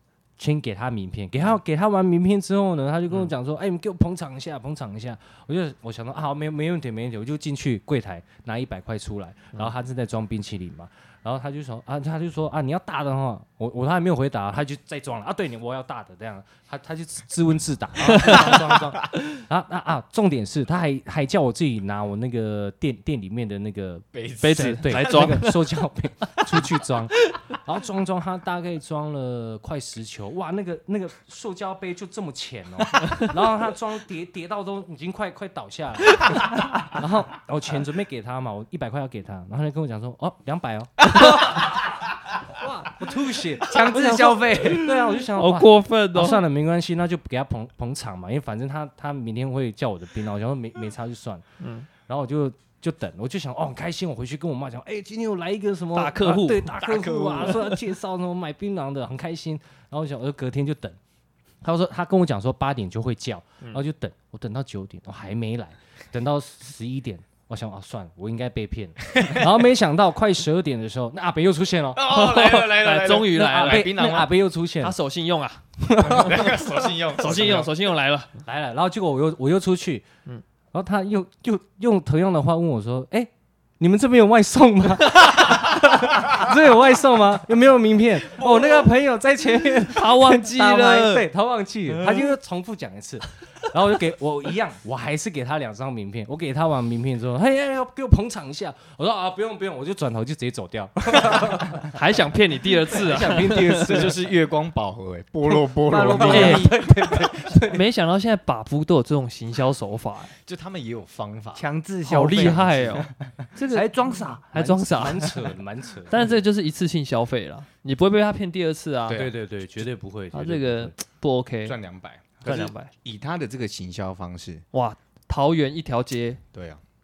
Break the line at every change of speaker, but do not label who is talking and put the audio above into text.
先给他名片，给他给他完名片之后呢，他就跟我讲说：“哎、你给我捧场一下，捧场一下。”我就我想说啊，好没没问题，没问题，我就进去柜台拿一百块出来，然后他正在装冰淇淋嘛，然后他就说啊，他就说啊，你要大的话，我我他还没有回答，他就再装了啊，对你我要大的这样，他他就自自问自答，然后装装 装，然后啊啊，重点是他还还叫我自己拿我那个店店里面的那个
杯子
杯子
对
来装
那个塑胶杯出去装，然后装装，他大概装了快十球，哇，那个那个塑胶杯就这么浅哦， 然后他装叠叠到都已经快快倒下了， 然后我钱准备给他嘛，我一百块要给他，然后他就跟我讲说，哦，两百哦， 哇，我吐血，
强制消费，
对啊，我就想
好
哇。
过分
啊
哦！
算了，没关系，那就给他捧捧场嘛，因为反正他他明天会叫我的冰然后我想说没没差就算了，
嗯
然后我就就等，我就想哦很开心，我回去跟我妈讲，哎、今天我来一个什么
大客户
啊对大客
客
户
户
啊，说要介绍什么买槟榔的，很开心。然后我想，我就呃隔天就等，他说他跟我讲说八点就会叫，然后就等，我等到九点，我、哦还没来，等到十一点。我想啊，算了，我应该被骗了。 然后没想到快十二点的时候，那阿北又出现 了，
哦，来 了来了来了，
终于
那
来啊
阿
了，
北
来槟榔
那
吗
阿北又出现了
他，守信用 啊，
守信 用，
守信用，守信用来了，
来了，然后结果我又我又出去，
嗯
然后他又又用同样的话问我说：“哎、你们这边有外送吗？ 这边有外送吗？有没有名片？”哦，我那个朋友在前面
他忘记
打麻
了，
对他忘记了，他就又重复讲一次，然后我就给我一样， 我还是给他两张名片，我给他完名片之后，嘿，哎给我捧场一下，我说啊，不用不用，我就转头就直接走掉，
还想骗你第二次 啊！
想拼第二
这
次
就
就是
月光宝盒哎，菠萝菠
拜
萝
罗
蜜
拜，
哎
罗蜜
没想到现在把夫都有这种行销手法，哎
就他们也有 方法，
强制消
好
费，
厉害哦！这个
还装傻，
还装傻，
蛮扯的蛮扯的，
但是这个就是一次性消费了，你不会被他骗第二次啊。
对
对对对，绝对不会，
他
绝对
这个
不会
不 OK，
赚两百，
赚两百，
以他的这个行销方式，
哇！桃园一条街
对啊，